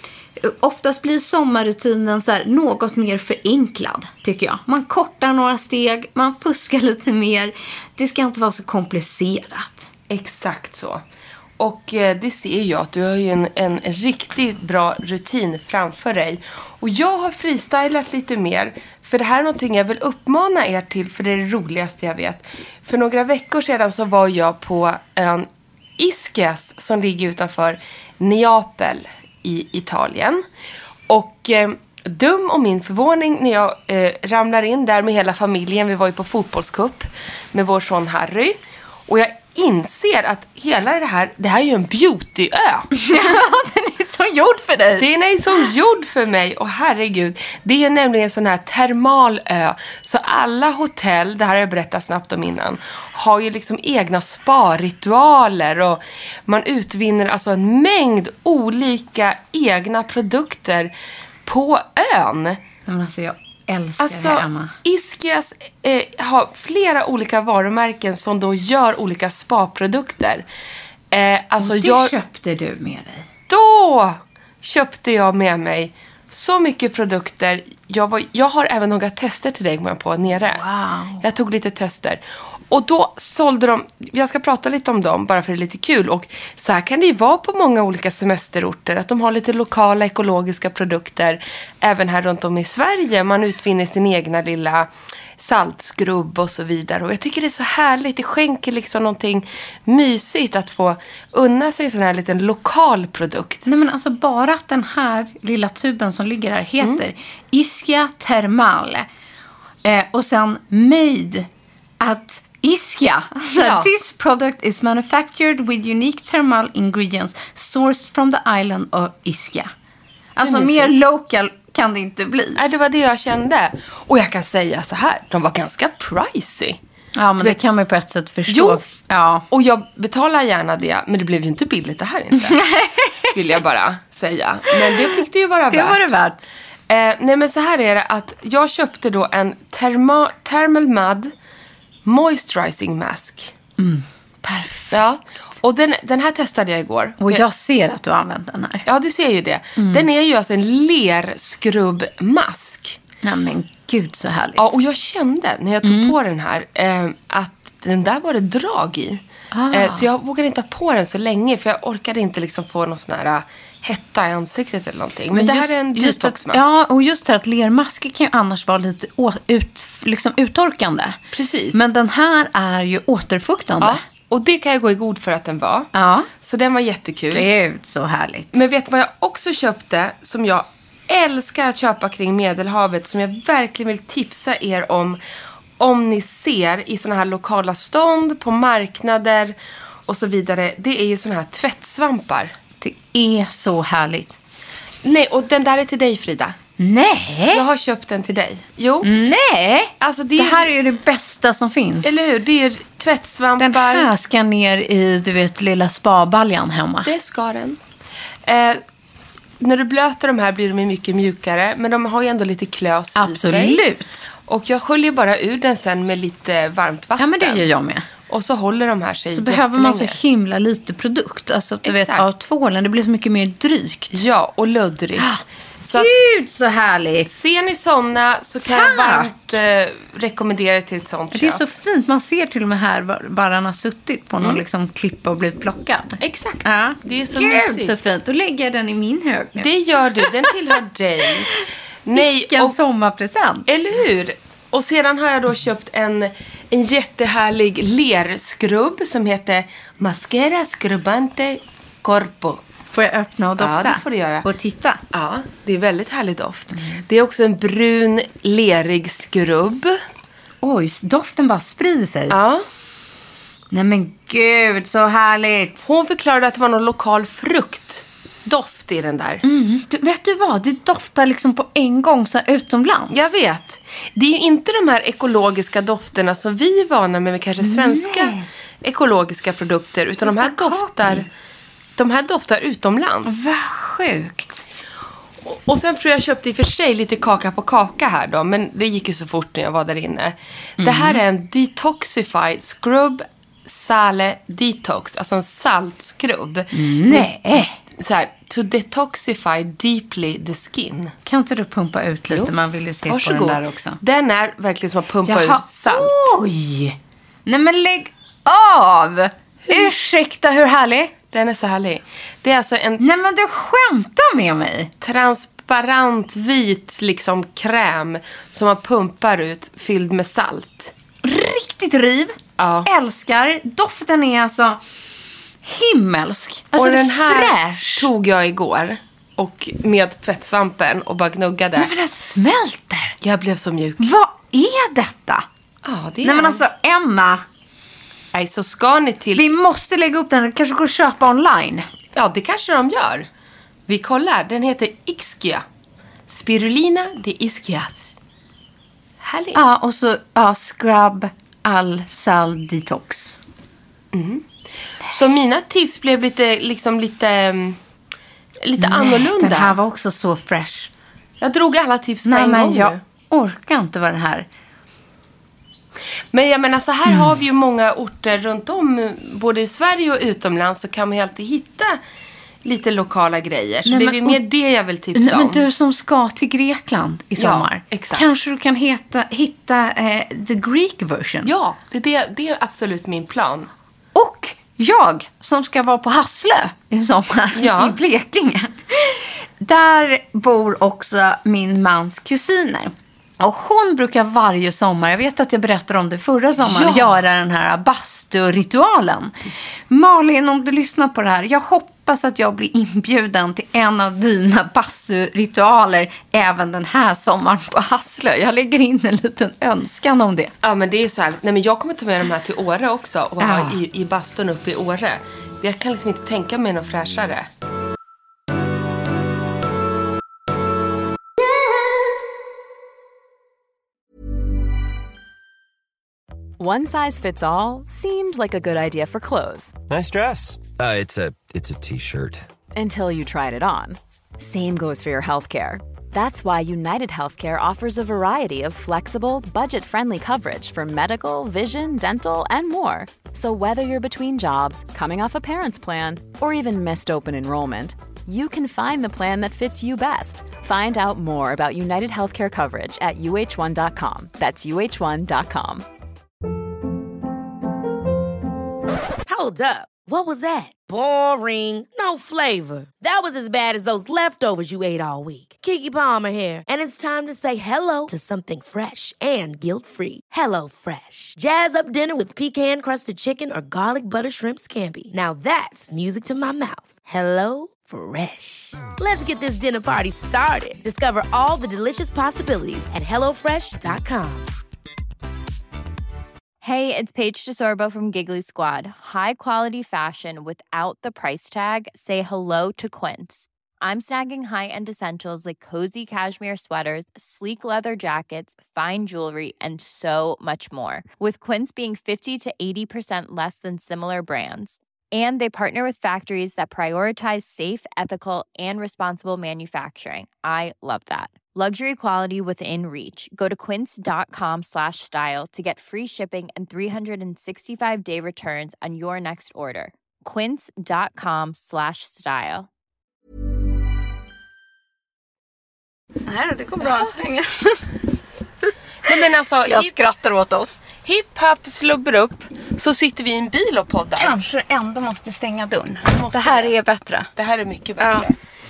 oftast blir sommarrutinen så här, något mer förenklad, tycker jag. Man kortar några steg, man fuskar lite mer. Det ska inte vara så komplicerat. exakt så. Och eh, det ser jag att du har ju en, en riktigt bra rutin framför dig. Och jag har freestylat lite mer. För det här är någonting jag vill uppmana er till, för det är det roligaste jag vet. För några veckor sedan så var jag på en Ischias, som ligger utanför Neapel i Italien. Och eh, dum om min förvåning när jag eh, ramlar in där med hela familjen. Vi var ju på fotbollscup med vår son Harry. Och jag inser att hela det här, det här är ju en beautyö. Ja, den är så gjord för dig. Den är som gjord för mig. Och herregud, det är nämligen en sån här termal ö. Så alla hotell, det här har jag berättat snabbt om innan, har ju liksom egna sparritualer och man utvinner alltså en mängd olika egna produkter på ön. Men alltså, jag älskar Alltså, det, Emma. Iskias eh, har flera olika varumärken som då gör olika spaprodukter. Eh, alltså Och det jag, köpte du med dig. då köpte jag med mig så mycket produkter. Jag, var, jag har även några tester till dig, kom jag på, nere. Wow. Jag tog lite tester. Och då sålde de, jag ska prata lite om dem bara för det är lite kul. Och så här kan det ju vara på många olika semesterorter. Att de har lite lokala ekologiska produkter. Även här runt om i Sverige. Man utvinner sin egna lilla saltskrubb och så vidare. Och jag tycker det är så härligt. Det skänker liksom någonting mysigt att få unna sig en sån här liten lokal produkt. Nej men alltså bara att den här lilla tuben som ligger här heter Mm. Ischia Thermale. Eh, och sen Made at Ischia. Så Ja. This product is manufactured with unique thermal ingredients sourced from the island of Ischia. Alltså mer local kan det inte bli. Nej, det var det jag kände. Och jag kan säga så här, de var ganska pricey. Ja men det kan man ju på ett sätt förstå. Jo. Ja. Och jag betalar gärna det, men det blev ju inte billigt det här inte. vill jag bara säga. Men det fick det ju vara Det värt. var det värt. Eh, nej men så här är det att jag köpte då en therma, Thermal Mud Moisturizing Mask. Perfekt. Ja, och den, den här testade jag igår. Och jag ser att du har använt den här. Ja, du ser ju det. Den är ju alltså en lerskrubbmask. Nej men gud så härligt. Ja, och jag kände när jag tog på den här eh, att den där var det drag i. Eh, så jag vågade inte ha på den så länge för jag orkade inte liksom få någon sån här eh, hetta i ansiktet eller någonting. Men, det här är en detoxmask. Ja, och just det här att lermasker kan ju annars vara lite å, ut, liksom uttorkande. Precis. Men den här är ju återfuktande. Ja, och det kan jag gå i god för att den var. Ja. Så den var jättekul. Gud, så härligt. Men vet du vad jag också köpte som jag älskar att köpa kring Medelhavet som jag verkligen vill tipsa er om om ni ser i såna här lokala stånd, på marknader och så vidare. Det är ju såna här tvättsvampar. Det är så härligt. Nej, och den där är till dig Frida. Nej! Jag har köpt den till dig. Jo, Nej! alltså det, Det är, här är ju det bästa som finns. Eller hur? Det är tvättsvampar. Den här ska ner i, du vet, lilla spabaljan hemma. Det ska den. Eh, när du blöter de här blir de mycket mjukare, men de har ju ändå lite klös i sig. Absolut. Och jag sköljer bara ur den sen med lite varmt vatten. Ja, men det gör jag med. Och så håller de här sig Så behöver man så himla lite produkt. Alltså att du vet, Exakt. av tvålen, det blir så mycket mer drygt. Ja, och luddrigt. Så att, Gud, så härligt! ser ni såna så kan jag varmt eh, rekommendera till ett sånt Det är köp. så fint. Man ser till och med här var var han har suttit på någon liksom klippa och blivit plockad. Exakt. Ja. Det är så Gud, mysigt. så fint. Då lägger jag den i min hög nu. Det gör du, den tillhör dig. Nej, Vilken och sommarpresent. Eller hur? Och sedan har jag då köpt en, en jättehärlig lerskrubb som heter Mascara Scrubbante Corpo. Får jag öppna och dofta? Ja, det får du göra. Och titta. Ja, det är väldigt härlig doft. Det är också en brun lerig skrubb. Oj, doften bara sprider sig. Ja. Nej men gud, så härligt. Hon förklarade att det var någon lokal fruktdoft i den där. Mm. Du, vet du vad? Det doftar liksom på en gång så här utomlands. Jag vet. Det är ju inte de här ekologiska dofterna som vi är vana med med kanske svenska Nej. ekologiska produkter. Utan de här Doftar de här doftar utomlands. Vad sjukt. Och sen tror jag köpte i och för sig lite kaka på kaka här då. Men det gick ju så fort när jag var där inne. Det här är en Detoxify Scrub Sale Detox. Alltså en saltskrubb. Nej. Så här, to detoxify deeply the skin. Kan inte du pumpa ut lite? Jo. Man vill ju se på Varsågod. den där också. Den är verkligen som att pumpa Jaha. ut salt. Oj! Nej men lägg av! Ursäkta, hur härlig? Den är så härlig. Det är alltså en Nej men du skämtar med mig. transparent vit liksom kräm som man pumpar ut fylld med salt. Riktigt riv. Ja. Älskar. Doften är alltså himmelsk. Alltså och den här fräsch. tog jag igår. Och med tvättsvampen och bara gnuggade. Nej men den smälter. Jag blev så mjuk. Vad är detta? Ja, det är Nej men alltså Emma. Nej, så ska ni till... Vi måste lägga upp den. Kanske gå och köpa online. Ja, det kanske de gör. Vi kollar. Den heter Ischia. Spirulina de Ischias. Härligt. Ja, och så ja, scrub all sal detox. Så mina tips blev lite, liksom lite, mm, lite annorlunda. Den här var också så fresh. Jag drog alla tips på Nej en men gång jag orkar inte vara det här. Men jag menar så här Mm. har vi ju många orter runt om, både i Sverige och utomlands, så kan man ju alltid hitta lite lokala grejer. Så Nej, det är men- väl och- mer det jag vill tipsa Nej, men om. du som ska till Grekland i Ja, sommar. exakt. Kanske du kan heta, hitta eh, the Greek version. Ja, det, det, det är absolut min plan. Och jag som ska vara på Hasslö i sommar Ja. i Blekinge. Där bor också min mans kusiner. Och hon brukar varje sommar, jag vet att jag berättade om det förra sommaren, Ja. göra den här basturitualen. Malin, om du lyssnar på det här, jag hoppas att jag blir inbjuden till en av dina basturitualer även den här sommaren på Hasslö. Jag lägger in en liten önskan om det. Ja, men det är så här. Nej, men jag kommer ta med de här till Åre också och ha Ja. i, i bastun uppe i Åre. Jag kan liksom inte tänka mig något fräschare. One size fits all seemed like a good idea for clothes Nice dress. Uh, it's a it's a t-shirt. until you tried it on. Same goes for your healthcare. That's why United Healthcare offers a variety of flexible, budget friendly coverage for medical, vision, dental, and more. So, whether you're between jobs, coming off a parent's plan, or even missed open enrollment, you can find the plan that fits you best. Find out more about United Healthcare coverage at uh1.com. That's uh1.com. Hold up. What was that? Boring. No flavor. That was as bad as those leftovers you ate all week. Kiki Palmer here, and it's time to say hello to something fresh and guilt-free. Hello Fresh. Jazz up dinner with pecan-crusted chicken or garlic butter shrimp scampi. Now that's music to my mouth. Hello Fresh. Let's get this dinner party started. Discover all the delicious possibilities at hellofresh.com. Hey, it's Paige DeSorbo from Giggly Squad. High quality fashion without the price tag. Say hello to Quince. I'm snagging high-end essentials like cozy cashmere sweaters, sleek leather jackets, fine jewelry, and so much more. With Quince being 50 to 80% less than similar brands. And they partner with factories that prioritize safe, ethical, and responsible manufacturing. I love that. Luxury quality within reach. Go to quince.com slash style to get free shipping and 365 day returns on your next order. Quince.com slash style. Nej, det går bra så länge. Nej, men alltså, Jag hipp, skrattar åt oss. hipp happ slubber upp så sitter vi i en bil och poddar. Kanske ändå måste stänga dörren. Måste det här det. är bättre. Det här är mycket bättre.